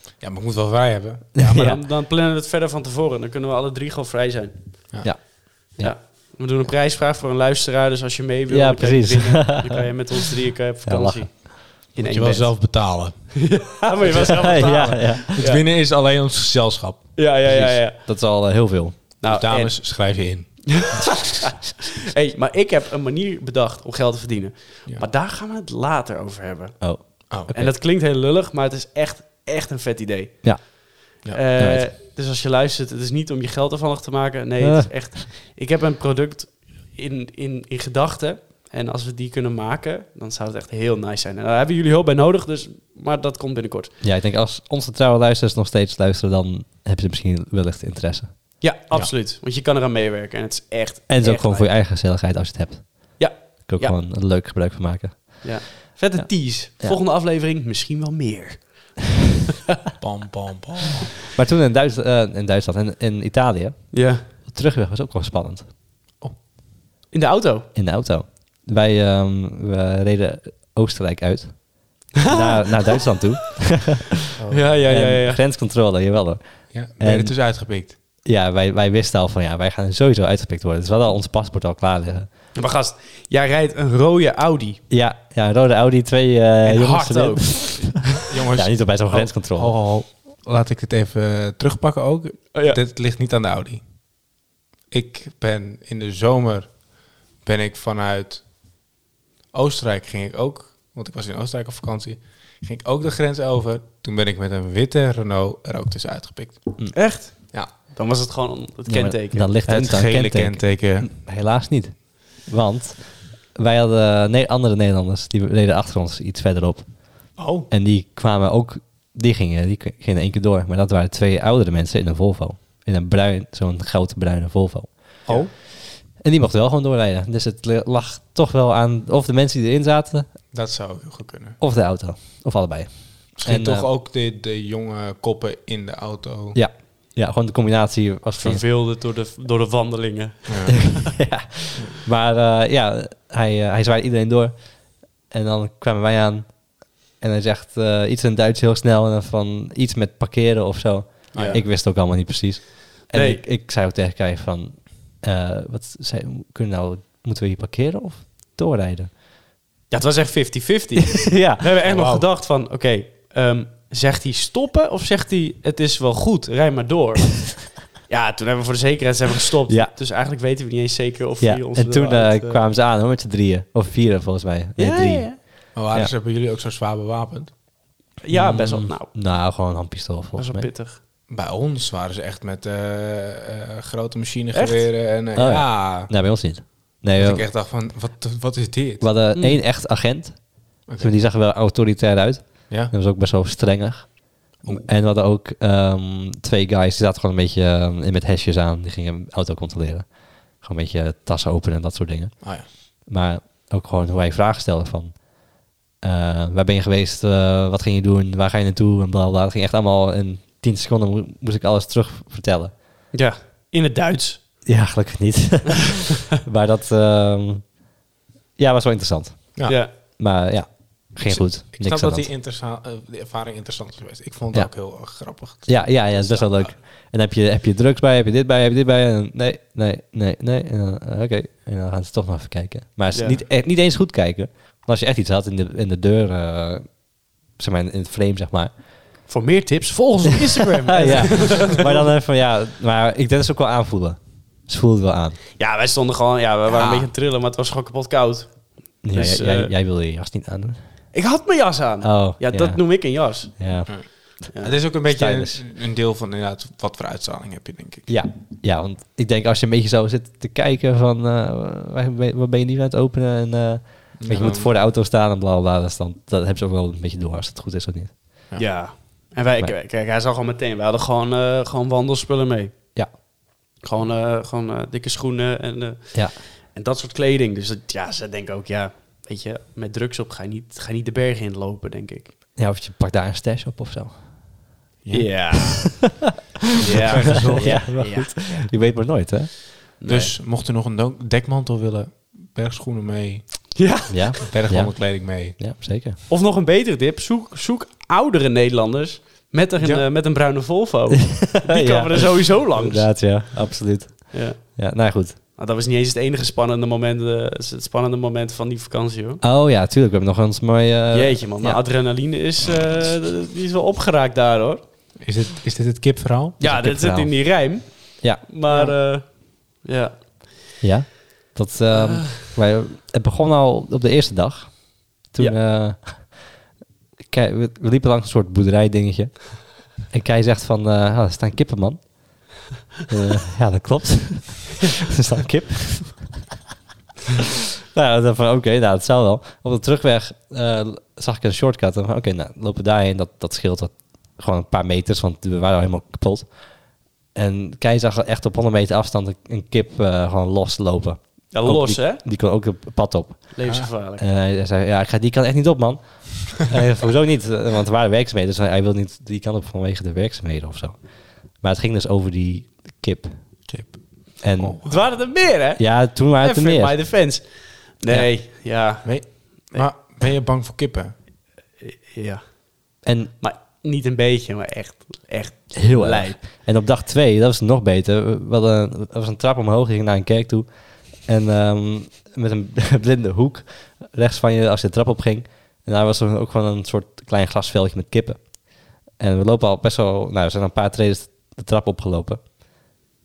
Ja, maar ik moet wel vrij hebben. Ja, Ah, maar Ja. Dan, dan plannen we het verder van tevoren. Dan kunnen we alle drie gewoon vrij zijn. Ja. Ja. Ja. We doen een prijsvraag voor een luisteraar. Dus als je mee wil, Ja, dan kan je precies. winnen. Dan kan je met ons drieën kan je op vakantie. lachen. In Moet één je wel bed. zelf betalen. Ja, moet je wel zelf betalen. ja, ja. Het Ja. winnen is alleen ons gezelschap. Ja, ja, ja, Precies. ja. dat is al eh, heel veel. Nou, dus dames, schrijf je in. en- hey, maar ik heb een manier bedacht om geld te verdienen. Ja. Maar daar gaan we het later over hebben. Oh, Oh, En dat klinkt heel lullig, maar het is echt, echt een vet idee. Ja. Ja, Eh, ja, weet dus als je luistert, het is niet om je geld afhankelijk te maken. Ah. Nee, het is echt... Ik heb een product in, in, in gedachten. En als we die kunnen maken, dan zou het echt heel nice zijn. En daar hebben jullie hulp bij nodig, dus, maar dat komt binnenkort. Ja, ik denk als onze trouwe luisteraars nog steeds luisteren, dan hebben ze misschien wellicht interesse. Ja, absoluut. Want je kan eraan meewerken en het is echt En het is ook echt gewoon voor je eigen gezelligheid als je het hebt. Ja. Daar Kun je Ja. ook gewoon een leuk gebruik van maken. Ja. Vette Ja. tease. Ja. Volgende aflevering misschien wel meer. Pam, pam, pam. Maar toen in, Duits, eh, in Duitsland en in Italië, Ja. de terugweg was ook wel spannend. In de auto. In de auto. Wij ehm, we reden Oostenrijk uit. naar, naar Duitsland toe. Oh. Ja, ja, En Grenscontrole, jawel hoor. Ja, ben je En- er tussen uitgepikt? Ja, wij, wij wisten al van ja, wij gaan sowieso uitgepikt worden. Dus we hadden al ons paspoort al klaar liggen. Maar gast, jij rijdt een rode Audi. Ja, ja rode Audi, twee eh En jongens hard erin. ook. Jongens, Ja, niet op bij zo'n grenscontrole. ho, ho, ho. Oh, laat ik dit even eh, terugpakken ook. Oh, ja. Dit ligt niet aan de Audi. Ik ben in de zomer ben ik vanuit Oostenrijk ging ik ook, want ik was in Oostenrijk op vakantie, ging ik ook de grens over. Toen ben ik met een witte Renault er ook tussen uitgepikt. Echt? Ja, Dan was het gewoon het Ja, maar kenteken. Dan ligt het het aan gele kenteken. Hm. kenteken. Helaas niet. Want wij hadden nee, andere Nederlanders, die reden achter ons iets verderop. Oh. En die kwamen ook, die gingen, die k- gingen één keer door. Maar dat waren twee oudere mensen in een Volvo. In een bruin, zo'n grote bruine Volvo. Oh. En die mochten wel gewoon doorrijden. Dus het li- lag toch wel aan of de mensen die erin zaten, Dat zou heel goed kunnen. of de auto. Of allebei. Misschien En, toch eh, ook de, de jonge koppen in de auto. Ja, ja gewoon de combinatie was geen Verveelde door de, door de wandelingen. Ja. ja. Maar eh, ja, hij, eh, hij zwaaide iedereen door. En dan kwamen wij aan. En hij zegt eh, iets in Duits heel snel. En dan van iets met parkeren of zo. Ah, Ja. Ik wist het ook allemaal niet precies. En Nee. ik, ik zei ook tegen Kai van... eh, wat zei, kunnen we nou, moeten we hier parkeren of doorrijden? Ja, het was echt 50-50. We ja. hebben echt Oh, nog wauw. gedacht van, oké, ehm, zegt hij stoppen of zegt hij het is wel goed, rij maar door. ja, toen hebben we voor de zekerheid zijn we gestopt. Ja. Dus eigenlijk weten we niet eens zeker of ja. hij ons En er toen wel uit, eh, eh, kwamen ze aan hoor, met z'n drieën. Of vieren volgens mij. Nee, Ja, drie. ja, ja. Maar waren Ja. ze hebben jullie ook zo zwaar bewapend? Ja, best wel, Mm, nou, Nou, gewoon een handpistool volgens best wel mij. pittig. Bij ons waren ze echt met eh, eh, grote machinegeweren. En, eh, Oh, ja. Nee, bij ons niet. Nee, Dat we- ik echt dacht van, wat, wat is dit? We hadden Mm. één echt agent. Dus Oké. Die zag er wel autoritair uit. Ja? Dat was ook best wel strengig. En we hadden ook ehm, twee guys, die zaten gewoon een beetje ehm, in met hesjes aan. Die gingen auto controleren. Gewoon een beetje tassen openen en dat soort dingen. Oh, ja. Maar ook gewoon hoe hij vragen stelde van... eh, waar ben je geweest? Eh, wat ging je doen? Waar ga je naartoe? En bla bla, bla. Het ging echt allemaal in tien seconden mo- moest ik alles terug vertellen. Ja, in het Duits. Ja, gelukkig niet. maar dat ehm, ja, was wel interessant. Ja. Ja. Maar ja, ging goed. Ik Niks snap aan dat de die, hand. interessa- eh, die ervaring interessant is geweest. Ik vond Ja. het ook heel eh, grappig. Ja, ja, ja, dat is best wel leuk. En heb je, heb je drugs bij, heb je dit bij, heb je dit bij? En dan, nee, nee, nee, nee. En dan, eh, oké. En dan gaan ze toch nog even kijken. Maar ze Ja. niet, eh, niet eens goed kijken. Want als je echt iets had in de, in de deur, eh, zeg maar, in het frame, zeg maar. Voor meer tips, volg ons op Instagram. Ah, ja. maar dan even van, ja, maar ik denk dat ze ook wel aanvoelen. Ze voelen het wel aan. Ja, wij stonden gewoon, ja, we waren Ja. een beetje aan het trillen, maar het was gewoon kapot koud. Ja, Dus, jij, jij- eh, jij wilde je jas niet aandoen. Ik had mijn jas aan. Oh, ja, dat noem ik een jas. Ja. Ja. Het is ook een beetje Tijdens. een, een deel van inderdaad wat voor uitstraling heb je, denk ik. Ja, ja, want ik denk als je een beetje zo zit te kijken van eh, waar ben- wat ben je nu aan het openen en eh, weet je, je Ja. moet voor de auto staan en bla bla bla. Dus dan, dat hebben ze ook wel een beetje door als het goed is of niet. Ja. Ja. En wij, Maar- kijk, hij zag al meteen, we hadden gewoon, eh, gewoon wandelspullen mee. Ja. Gewoon, eh, gewoon eh, dikke schoenen en, eh, Ja. en dat soort kleding. Dus dat- ja, ze denken ook, ja, weet je, met drugs op ga je niet, ga je niet de bergen in lopen, denk ik. Ja, of je pakt daar een stash op of zo. Ja. Ja. ja. Ja, maar goed. Je weet maar nooit, hè? Dus. Dus mocht u nog een do- dekmantel willen, bergschoenen mee, Ja. Ja, bergwandelkleding mee. ja zeker. Of nog een betere tip, zoek, zoek oudere Nederlanders met een, Ja. eh, met een bruine Volvo. Die komen Ja. er sowieso langs. Ja. Inderdaad, ja, absoluut. Ja, nou ja, goed. Nou, dat was niet eens het enige spannende moment, eh, het spannende moment van die vakantie, hoor. Oh ja, tuurlijk. We hebben nog eens mooi... eh, Jeetje man, mijn ja. adrenaline is, eh, d- die is wel opgeraakt daar hoor. Is dit, is dit het kipverhaal? Ja, een dat zit kipverhaal. in die rijm. Ja. Maar eh, ja. Ja, dat, ehm, wij, het begon al op de eerste dag. Toen, eh, Kei- we, we liepen langs een soort boerderijdingetje. En Kei zegt van, eh, ah, er staan kippen, man. Eh, ja, dat klopt. er staan kip. nou, dan dacht ik van, oké, nou, dat zou wel. Op de terugweg eh, zag ik een shortcut. En van, oké, nou, lopen we daarheen. Dat, dat scheelt wat, gewoon een paar meters, want we waren al helemaal kapot. En Kei zag echt op 100 meter afstand een, een kip eh, gewoon loslopen. ja, Ook Ah. Eh. los die- hè? Die kon ook het pad op. Levensgevaarlijk. En hij zei, ja, ik ga die kant echt niet op, man. en hoezo niet? Eh, Want er waren werkzaamheden, dus hij, hij wil niet die kant op vanwege de werkzaamheden of zo. Maar het ging dus over die kip. Kip. En Oh. Het waren er meer hè? ja, toen waren het er Even in my meer. defense. Nee, ja. Nee. Maar ben je bang voor kippen? ja. ja. En Maar niet een beetje, maar echt, echt heel erg. lijp. En op dag twee, dat was nog beter. We hadden een, er was een trap omhoog, die ging naar een kerk toe. En ehm, met een blinde hoek rechts van je als je de trap op ging. En daar was er ook gewoon een soort klein glasveldje met kippen. En we lopen al best wel, nou, we zijn al een paar treden de trap opgelopen.